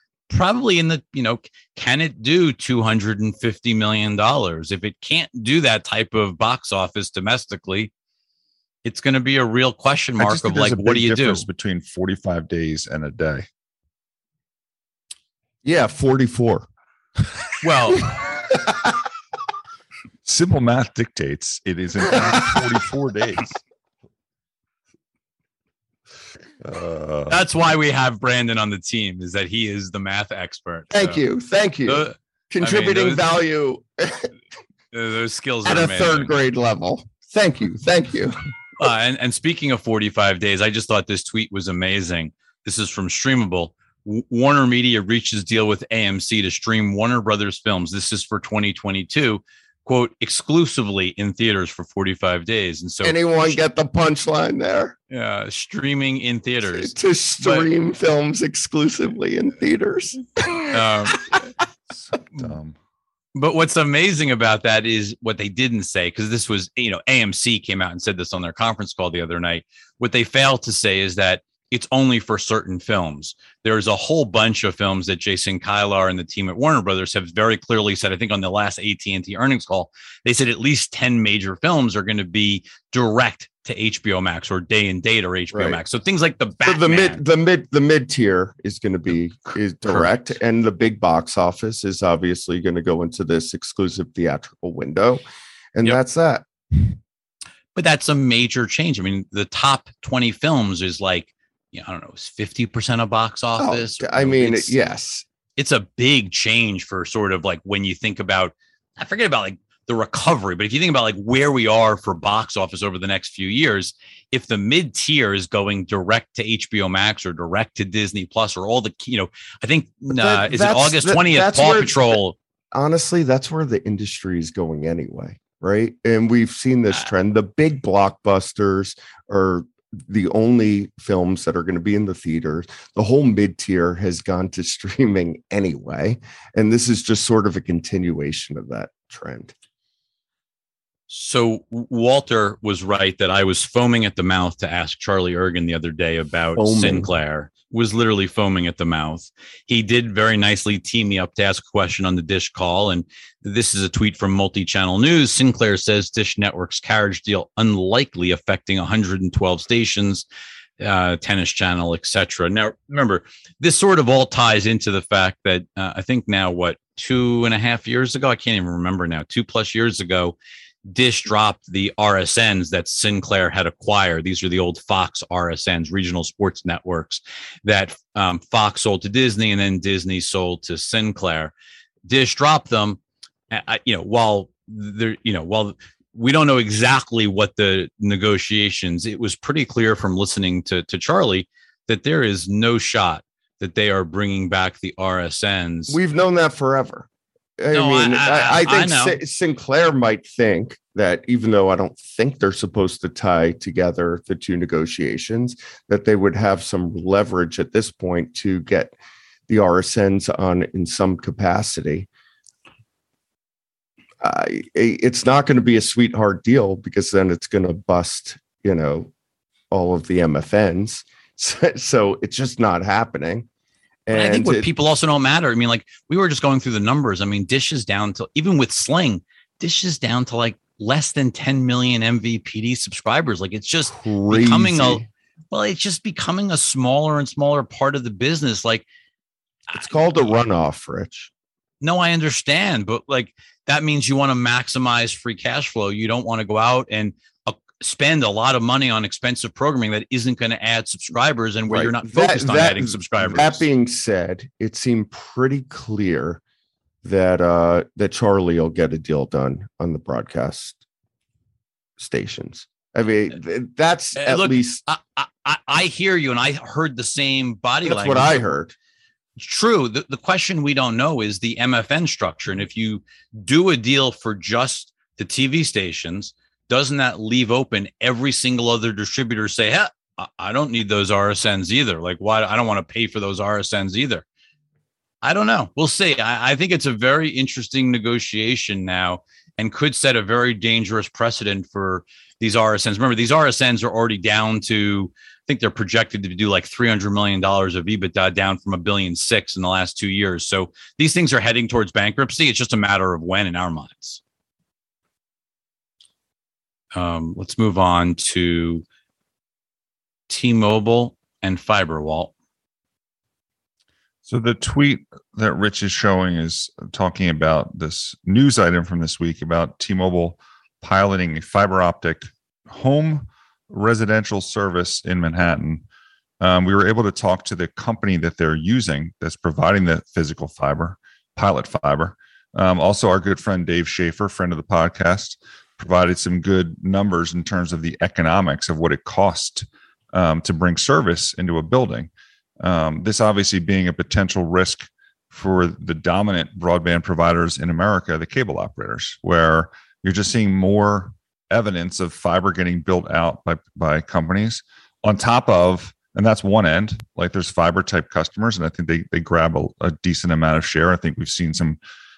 probably in the, you know, can it do 250 million dollars if it can't do that type of box office domestically it's going to be a real question mark of like what do you do between 45 days and a day yeah, 44. well simple math dictates it is in fact 44 days uh, that's why we have brandon on the team is that he is the math expert Thank So, you. Thank you. tho- Contributing those- value those skills at are a amazing. third grade level. Thank you. Thank you. Uh, and, and speaking of 45 days, I just thought this tweet was amazing. This is from Streamable. W- Warner Media reaches deal with AMC to stream Warner Brothers films. This is for 2022, quote, exclusively in theaters for 45 days. And so, Anyone get the punchline there? uh, streaming in theaters. To stream films exclusively in theaters. Um, so dumb. But what's amazing about that is what they didn't say, because this was, you know, AMC came out and said this on their conference call the other night. What they failed to say is that it's only for certain films. There's a whole bunch of films that Jason Kilar and the team at Warner Brothers have very clearly said. I think on the last AT&T earnings call, they said at least 10 major films are going to be direct to HBO Max or day and date or HBO Right. Max. So things like the So Batman. the mid the mid the mid tier is going to be is direct and the big box office is obviously going to go into this exclusive theatrical window and Yep. that's that but that's a major change. I mean, the top 20 films is like, you know, I don't know, it's 50% of box office. Oh, or, i mean it's- yes it's a big change for sort of like when you think about I forget about like the recovery, but if you think about like where we are for box office over the next few years, if the mid tier is going direct to HBO Max or direct to Disney Plus or all the you know, I think But uh, that- is it August twentieth? Paw where- Patrol. honestly that's where the industry is going anyway right and we've seen this Ah. trend the big blockbusters are the only films that are going to be in the theaters the whole mid tier has gone to streaming anyway and this is just sort of a continuation of that trend So Walter was right that I was foaming at the mouth to ask Charlie Ergen the other day about Foaming. Sinclair. Was literally foaming at the mouth. He did very nicely tee me up to ask a question on the Dish call, and this is a tweet from Multi-Channel News. Sinclair says Dish Network's carriage deal unlikely affecting 112 stations, uh, tennis channel, etc. Now, remember, this sort of all ties into the fact that uh, I think now what two and a half years ago, I can't even remember now, two plus years ago. Dish dropped the RSNs that Sinclair had acquired. These are the old Fox RSNs, regional sports networks that um, Fox sold to Disney and then Disney sold to Sinclair. Dish dropped them. You know, while there, you know, while we don't know exactly what the negotiations, it was pretty clear from listening to to Charlie that there is no shot that they are bringing back the RSNs. we've known that forever I No, mean, I- I, I- think Sinclair might think that even though I don't think they're supposed to tie together the two negotiations, that they would have some leverage at this point to get the RSNs on in some capacity. I it's not going to be a sweetheart deal because then it's going to bust, you know, all of the MFNs. So, so it's just not happening. But I think what it- people also don't matter. I mean, like we were just going through the numbers. I mean, Dish is down to even with Sling, Dish is down to like less than 10 million MVPD subscribers. Like it's just crazy. becoming a well, it's just becoming a smaller and smaller part of the business. Like It's called a runoff, Rich. no, I understand, but like that means you want to maximize free cash flow. You don't want to go out and spend a lot of money on expensive programming that isn't going to add subscribers and where Right. you're not That- focused on that- adding subscribers. That being said, it seemed pretty clear that uh that Charlie will get a deal done on the broadcast stations. I mean, that's Uh, at look, least I, I, I- hear you, and I heard the same body language. that's language. what I heard. True. The, the question we don't know is the MFN structure. And if you do a deal for just the TV stations, doesn't that leave open every single other distributor say, hey, I- don't need those RSNs either. Like, why? I don't want to pay for those RSNs either. I don't know. We'll see. I, I think it's a very interesting negotiation now and could set a very dangerous precedent for these RSNs. Remember, these RSNs are already down to, I think they're projected to do like $300 million of EBITDA down from a billion six in the last two years. So these things are heading towards bankruptcy. It's just a matter of when in our minds. Um, let's move on to T-Mobile and Fiberwall. So the tweet that Rich is showing is talking about this news item from this week about T-Mobile piloting a fiber optic home residential service in Manhattan. Um, we were able to talk to the company that they're using that's providing the physical fiber, Pilot Fiber. Um, also, our good friend Dave Schaeffer, friend of the podcast, provided some good numbers in terms of the economics of what it cost um, to bring service into a building. Um, this obviously being a potential risk for the dominant broadband providers in America, the cable operators, where you're just seeing more evidence of fiber getting built out by, by companies on top of, and that's one end, like there's fiber type customers, and I think they, they grab a, a decent amount of share. I think we've seen some